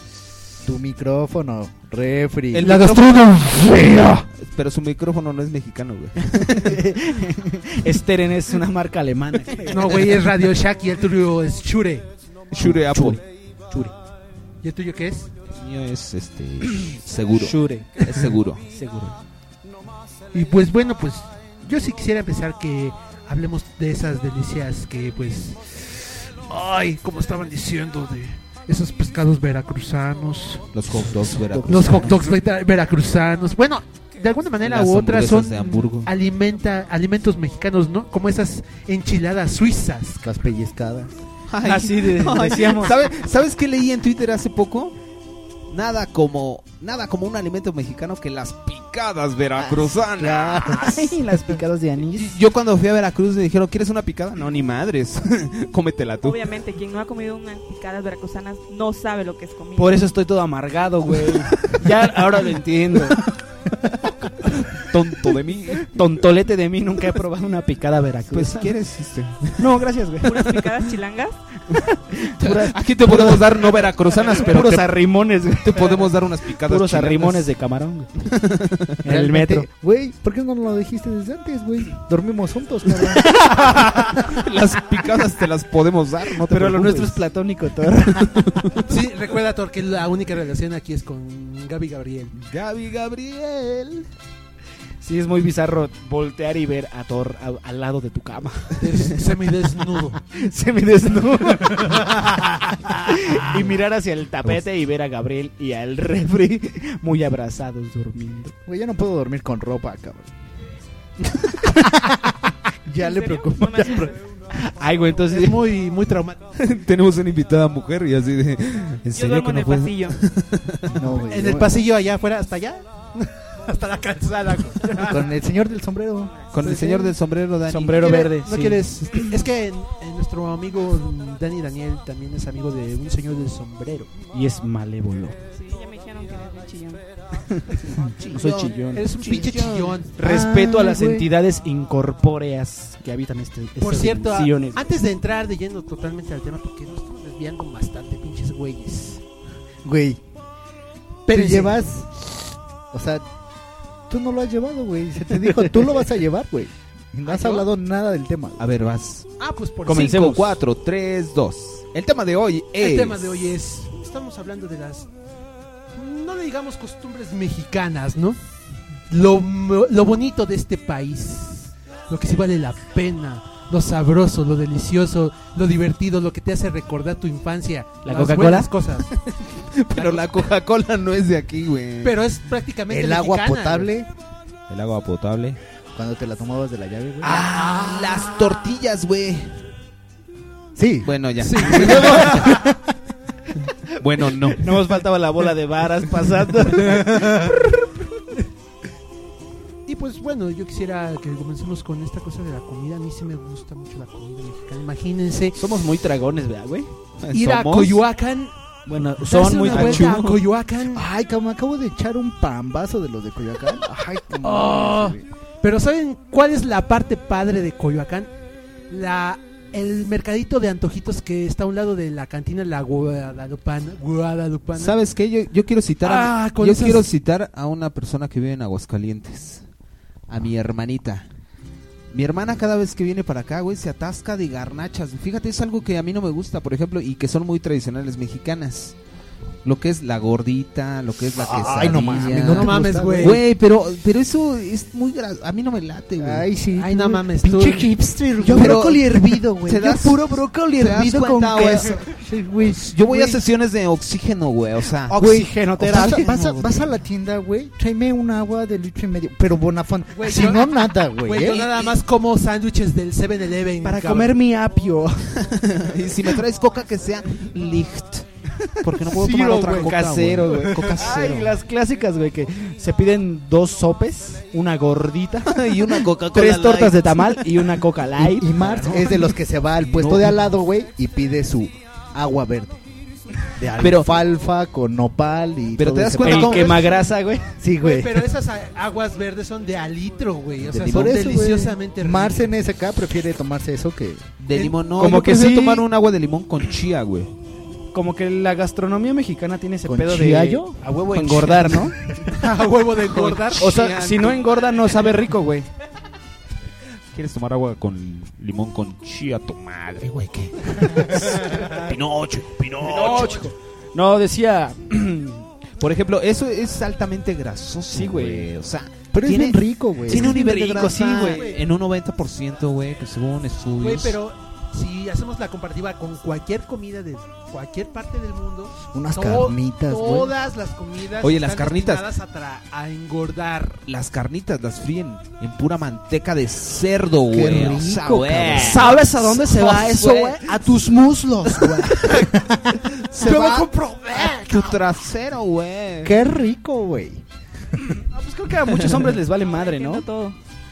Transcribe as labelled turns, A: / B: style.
A: tu micrófono, refri.
B: El
C: La
B: micrófono-
C: fea.
B: Pero su micrófono no es mexicano, güey.
C: Steren es una marca alemana.
D: No, güey, es Radio Shack y el tuyo es Chure.
B: Shure Apple.
D: ¿Y el tuyo qué es?
B: El mío es este, seguro.
C: Shure,
B: Es seguro.
C: seguro.
D: Y pues bueno, pues yo sí quisiera empezar que hablemos de esas delicias que pues... Ay, como estaban diciendo de esos pescados veracruzanos.
B: Los hot dogs veracruzanos.
D: Los hot dogs vera- veracruzanos. Bueno, de alguna manera
B: Las
D: u otra
B: hamburguesas
D: son
B: de Hamburgo.
D: alimenta, alimentos mexicanos, ¿no? Como esas enchiladas suizas.
A: Las pellizcadas.
B: Ay.
C: Así Ah, de-
B: Ay.
C: decíamos.
B: ¿Sabe- ¿Sabes qué leí en Twitter hace poco? Nada como, nada como un alimento mexicano que las picadas veracruzanas.
C: Ay, las picadas de
B: Y
C: anís.
B: Yo cuando fui a Veracruz me dijeron, ¿quieres una picada? No, ni madres. Cómetela tú.
E: Obviamente, quien no ha comido unas picadas veracruzanas no sabe lo que es comida.
C: Por eso estoy todo amargado, güey. Ya ahora lo entiendo.
B: Tonto de mí.
C: Tontolete de mí, nunca he probado una picada veracruzana.
B: Pues si quieres, este.
C: ah. No, gracias, güey.
E: ¿Puras picadas chilangas?
B: Aquí te podemos dar no veracruzanas, pero
C: Puros
B: te,
C: arrimones, güey.
B: te podemos dar unas picadas.
C: Puros
B: chilangas.
C: arrimones de camarón, güey. En el
A: Realmente,
C: metro.
A: Güey, ¿por qué no lo dijiste desde antes, güey? Dormimos juntos, cabrón.
B: Las picadas te las podemos dar, no te
C: Pero lo nuestro es
B: preocupes.
C: platónico, Torre.
D: Sí, recuerda, Thor, que la única relación aquí es con Gaby Gabriel.
B: Gaby Gabriel.
C: Sí, es muy bizarro voltear y ver a Thor a- al lado de tu cama.
D: Des- Semidesnudo.
C: Se me desnuda. y mirar hacia el tapete y ver a Gabriel y al refri muy abrazados durmiendo.
A: Güey, yo no puedo dormir con ropa, cabrón. ya
E: ¿En
A: le
E: serio?
A: preocupa.
E: No me hace-
C: Ay, güey,
D: Es
C: entonces.
D: muy, muy traumático.
B: Tenemos una invitada mujer y así de. ¿En
E: Yo
B: serio
E: duermo
B: que
E: en
B: no
E: el
B: puedes?
E: pasillo.
A: No, güey,
D: En
A: yo-
D: el pasillo allá afuera, hasta allá. hasta la calzada.
A: Con el señor del sombrero.
B: Con el señor del sombrero, Dani.
C: Sombrero
D: No quiere-
C: verde.
D: No
C: sí.
D: quieres. este, es que en- en nuestro amigo Dani Daniel también es amigo de un señor del sombrero.
C: Y es malévolo.
E: Sí, ya me dijeron que eres bien chillón.
C: No soy chillón.
D: Eres un pinche chillón. Ah,
C: Respeto a las
A: güey.
C: entidades incorpóreas que habitan este, estas
D: Por cierto, a-
C: dimensiones.
D: antes de entrar de lleno totalmente al tema, porque nos estamos desviando bastante, pinches güeyes.
A: Güey. Pero
D: Pero sí.
A: llevas. O sea, tú no lo has llevado, güey. Se te dijo, tú lo vas a llevar, güey. Y no
D: ¿Ah,
A: has
D: yo?
A: hablado nada del tema.
B: A ver, vas.
D: Ah, pues por
C: Comen-
D: sí.
C: Comencemos.
B: 5, 4, 3, 2. El tema de hoy es.
D: El tema de hoy es. Estamos hablando de las. No le digamos costumbres mexicanas, ¿no? Lo, mo- lo bonito de este país. Lo que sí vale la pena. Lo sabroso, lo delicioso, lo divertido, lo que te hace recordar tu infancia.
C: ¿La
D: las
C: Coca-Cola?
D: buenas cosas.
B: Pero la Coca-Cola no es de aquí, güey.
D: Pero es prácticamente.
A: El agua
D: mexicana,
A: potable,
B: El agua potable.
A: cuando te la tomabas de la llave, güey.
B: Ah, las tortillas, güey.
A: sí.
B: Bueno, ya. bueno, no.
C: No nos faltaba la bola de varas pasando.
D: Y pues bueno, yo quisiera que comencemos con esta cosa de la comida. A mí sí me gusta mucho la comida mexicana. Imagínense
C: Somos muy dragones, ¿verdad, güey?
D: ir a Coyoacán,
C: Bueno,
D: darse
C: son muy
D: una vuelta a
C: pachucos.
D: Coyoacán.
A: Ay, cabrón, acabo de echar un pambazo de los de Coyoacán. Ay, cabrón.
C: Ah.
D: Oh. Pero ¿saben cuál es la parte padre de Coyoacán? La el mercadito de antojitos que está a un lado de la cantina La Guadalupana. Guadalupana.
B: ¿Sabes qué? Yo, yo quiero citar
D: Ah,
B: a,
D: con
B: yo
D: esas-
B: quiero citar a una persona que vive en Aguascalientes, a mi hermanita. Mi hermana cada vez que viene para acá, güey, se atasca de garnachas. Fíjate, es algo que a mí no me gusta, por ejemplo, y que son muy tradicionales mexicanas. Lo que es la gordita, lo que es la quesadilla.
A: Ay, no mames,
D: No,
A: ¿No te
D: mames,
A: gusta,
D: güey.
B: Güey, pero, pero eso es muy... gra- A mí no me late, güey.
A: Ay, sí.
D: Ay, no mames, tú.
A: Pinche hipster,
B: Yo
A: güey.
B: pero-
A: brócoli hervido, güey.
B: ¿Te
A: Yo
B: das-
A: puro brócoli
B: ¿te das
A: hervido con
B: cuenta, güey?
A: queso. Sí, güey.
B: Yo voy a
A: Güey,
B: sesiones de oxígeno, güey, o sea...
A: güey,
C: Oxigenoterapia.
A: vas a- Vas, a, vas a la tienda, güey. Tráeme un agua de litro y medio. Pero Bonafont. Si no, nada, güey.
D: Güey, yo
A: ¿eh?
D: nada más como sándwiches del 7-Eleven.
C: Para
D: cabrón.
C: comer mi apio.
B: Y si me traes coca que sea licht. Porque no puedo tomar otra coca,
C: casero, güey.
B: Coca cero.
C: Ay, las clásicas, güey, que se piden dos sopes, una gordita,
B: y una coca
C: tres tortas de tamal y una coca light.
A: Y, y Mars es de los que se va al puesto de al lado, güey, y pide su agua verde. De
B: Pero-
A: alfalfa con nopal y.
B: Pero
A: todo
B: te das
A: ese
B: cuenta
A: pedo.
C: el
B: cómo-
C: quemagrasa, güey.
A: Sí,
D: Güey,
A: güey.
D: pero esas a- aguas verdes son de alitro, güey. O sea,
A: De limón.
D: son
A: Por eso, güey,
D: deliciosamente ricas.
A: Mars en SK prefiere tomarse eso que.
B: De limón, no.
C: Como
B: yo
C: que
B: prefiero
C: sí.
B: tomar un agua de limón con chía, güey.
C: Como que la gastronomía mexicana tiene ese
A: ¿Con
C: pedo
A: chillallo?
C: de a huevo engordar, ¿no?
D: a huevo de engordar.
C: O sea, si no engorda no sabe rico, güey.
B: ¿Quieres tomar agua con limón con chía, tu madre, güey? ¿Qué? Pinocho, Pinocho.
C: No, decía
B: Por ejemplo, eso es altamente grasoso,
C: Sí, güey.
B: O sea,
A: Pero es
B: tiene,
A: bien rico, güey.
B: tiene un nivel de
C: rico,
B: grasa
C: sí, güey.
B: en un 90%, güey, que según estudios...
D: Güey, pero si hacemos la comparativa con cualquier comida de cualquier parte del mundo,
A: Unas
D: to-
A: carnitas, güey.
D: todas las comidas
B: Oye, las
D: están
B: carnitas.
D: destinadas a, tra- a engordar.
B: Las carnitas las fríen en pura manteca de cerdo,
A: Qué
B: güey. O sea,
A: rico,
B: güey. Pues,
A: cabrón.
C: ¿Sabes a dónde se va eso, güey?
A: A tus muslos, güey.
B: Se va a tu trasero, güey.
A: Qué rico, güey.
C: Ah, pues creo que a muchos hombres les vale madre,
E: Entiendo
C: ¿no?
E: todo.